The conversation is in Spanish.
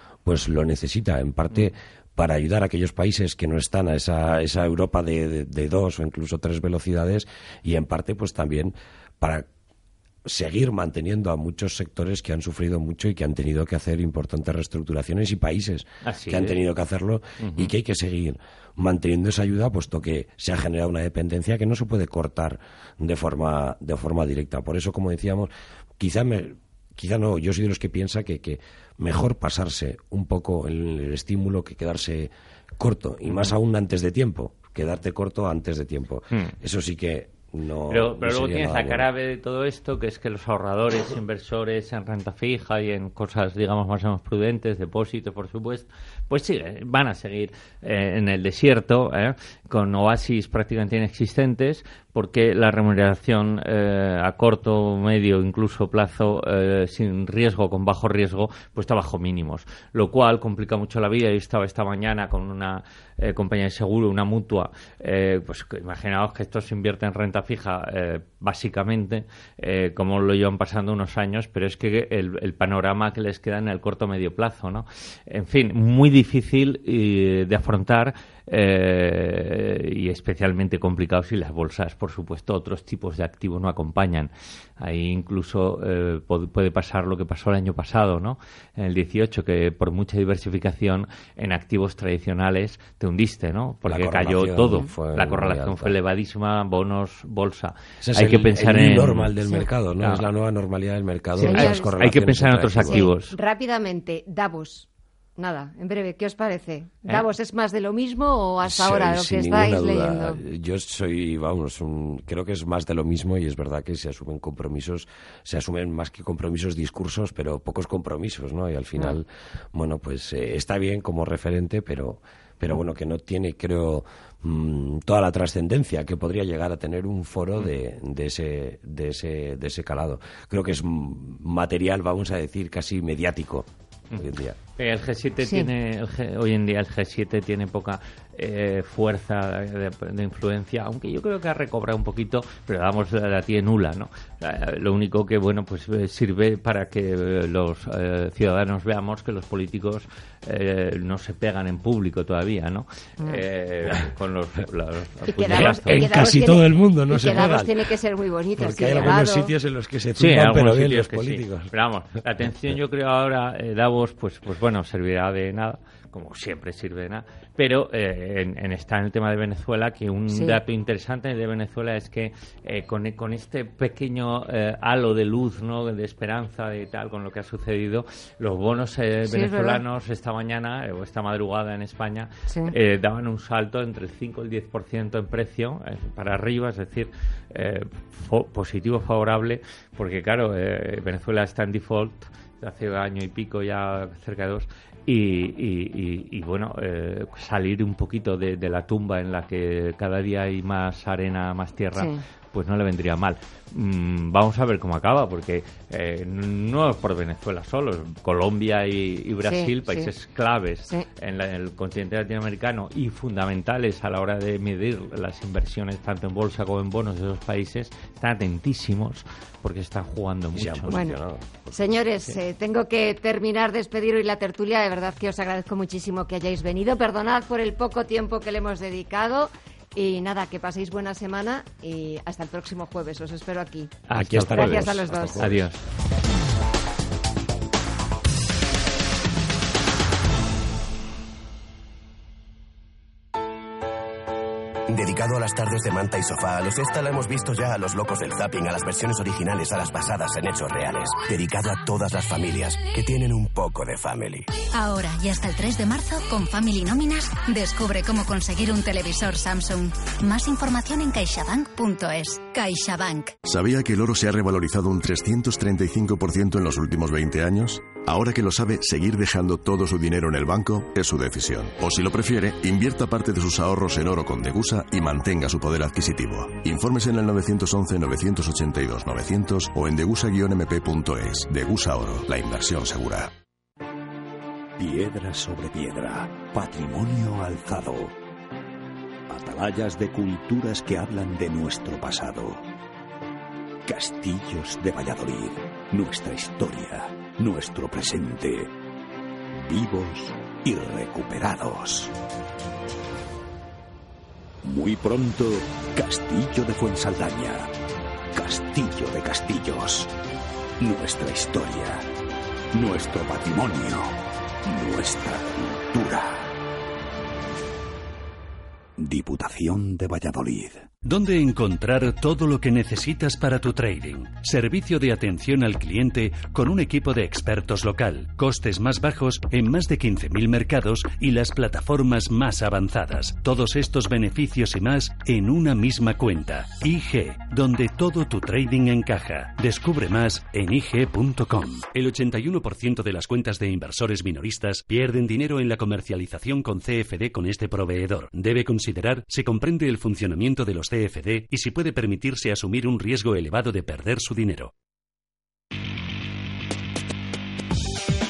pues lo necesita, en parte mm. para ayudar a aquellos países que no están a esa, esa Europa de, de dos o incluso tres velocidades y en parte pues también para seguir manteniendo a muchos sectores que han sufrido mucho y que han tenido que hacer importantes reestructuraciones y países que han tenido que hacerlo y que hay que seguir manteniendo esa ayuda puesto que se ha generado una dependencia que no se puede cortar de forma de forma directa. Por eso como decíamos quizá me, quizá no yo soy de los que piensa que, que mejor pasarse un poco el, el estímulo que quedarse corto y más aún antes de tiempo quedarte corto antes de tiempo. Hmm. eso sí que pero, luego tienes la cara de todo esto, que es que los ahorradores, inversores en renta fija y en cosas, digamos, más o menos prudentes, depósitos, por supuesto, pues sí, van a seguir eh, en el desierto, eh, con oasis prácticamente inexistentes, porque la remuneración eh, a corto, medio, incluso plazo, sin riesgo, con bajo riesgo, pues está bajo mínimos, lo cual complica mucho la vida. Yo estaba esta mañana con una compañía de seguro, una mutua, pues imaginaos que esto se invierte en renta fija básicamente, como lo llevan pasando unos años, pero es que el, el, panorama que les queda en el corto medio plazo, ¿no? En fin, muy difícil eh, de afrontar eh, y especialmente complicado si las bolsas, por supuesto, otros tipos de activos no acompañan. Ahí incluso eh, puede pasar lo que pasó el año pasado, ¿no? En el 18, que por mucha diversificación en activos tradicionales te hundiste, ¿no? Porque cayó todo. La correlación fue elevadísima, bonos, bolsa. hay que pensar en normal del mercado, ¿no? Es la nueva normalidad del mercado. hay que pensar en otros activos. rápidamente, Davos. Nada, en breve, ¿qué os parece? ¿Eh? ¿Davos es más de lo mismo o hasta ahora lo que estáis leyendo? Yo soy, vamos, creo que es más de lo mismo y es verdad que se asumen compromisos, se asumen más que compromisos discursos, pero pocos compromisos, ¿no? Y al final, ah. bueno, pues eh, está bien como referente, pero, pero bueno, que no tiene, creo, mm, toda la trascendencia que podría llegar a tener un foro de, de, ese, de, ese, de ese calado. Creo que es material, vamos a decir, casi mediático hoy en día. El G7 tiene, hoy en día el G7 tiene poca eh, fuerza de, influencia, aunque yo creo que ha recobrado un poquito, pero vamos, la, tiene nula, ¿no? lo único que, bueno, pues eh, sirve para que eh, los ciudadanos veamos que los políticos no se pegan en público todavía, ¿no? Mm. con los, en casi todo el mundo no se pegan. tiene que ser muy bonito. Porque hay algunos sitios en los que se tumban, pero bien los políticos. Pero vamos, la atención yo creo ahora, Davos, pues, pues bueno, servirá de nada como siempre sirve de nada. Pero eh, en, está en el tema de Venezuela, que un dato interesante de Venezuela es que eh, con, con, este pequeño eh, halo de luz, ¿no? de esperanza y tal, con lo que ha sucedido, los bonos venezolanos esta mañana o esta madrugada en España daban un salto entre el 5 y el 10% en precio para arriba, es decir, positivo, favorable, porque claro, Venezuela está en default hace año y pico, ya cerca de dos, y, bueno, eh, salir un poquito de, la tumba en la que cada día hay más arena, más tierra, pues no le vendría mal. Mm, vamos a ver cómo acaba, porque eh, no es por Venezuela solo, Colombia y, Brasil, países claves en, el continente latinoamericano y fundamentales a la hora de medir las inversiones tanto en bolsa como en bonos de esos países, están atentísimos porque están jugando mucho. Bueno, señores, eh, tengo que terminar, despedir hoy la tertulia. De verdad que os agradezco muchísimo que hayáis venido. Perdonad por el poco tiempo que le hemos dedicado. Y nada, que paséis buena semana y hasta el próximo jueves. Os espero aquí. Aquí Gracias a los dos. Adiós. Dedicado a las tardes de manta y sofá, a los esta la hemos visto ya a los locos del zapping, a las versiones originales, a las basadas en hechos reales. Dedicado a todas las familias que tienen un poco de family. Ahora y hasta el 3 de marzo, con Family Nóminas, descubre cómo conseguir un televisor Samsung. Más información en caixabank.es. CaixaBank. ¿Sabía que el oro se ha revalorizado un 335% en los últimos 20 años? Ahora que lo sabe, seguir dejando todo su dinero en el banco es su decisión. O si lo prefiere, invierta parte de sus ahorros en oro con Degusa y mantenga su poder adquisitivo. Infórmese en el 911-982-900 o en degusa-mp.es. Degusa Oro, la inversión segura. Piedra sobre piedra, patrimonio alzado. Atalayas de culturas que hablan de nuestro pasado. Castillos de Valladolid, nuestra historia, nuestro presente. Vivos y recuperados. Muy pronto, Castillo de Fuensaldaña. Castillo de Castillos. Nuestra historia. Nuestro patrimonio. Nuestra cultura. Diputación de Valladolid. ¿Dónde encontrar todo lo que necesitas para tu trading? Servicio de atención al cliente con un equipo de expertos local, costes más bajos en más de 15.000 mercados y las plataformas más avanzadas. Todos estos beneficios y más en una misma cuenta. IG, donde todo tu trading encaja. Descubre más en IG.com. El 81% de las cuentas de inversores minoristas pierden dinero en la comercialización con CFD con este proveedor. Debe considerar si comprende el funcionamiento de los CFD y si puede permitirse asumir un riesgo elevado de perder su dinero.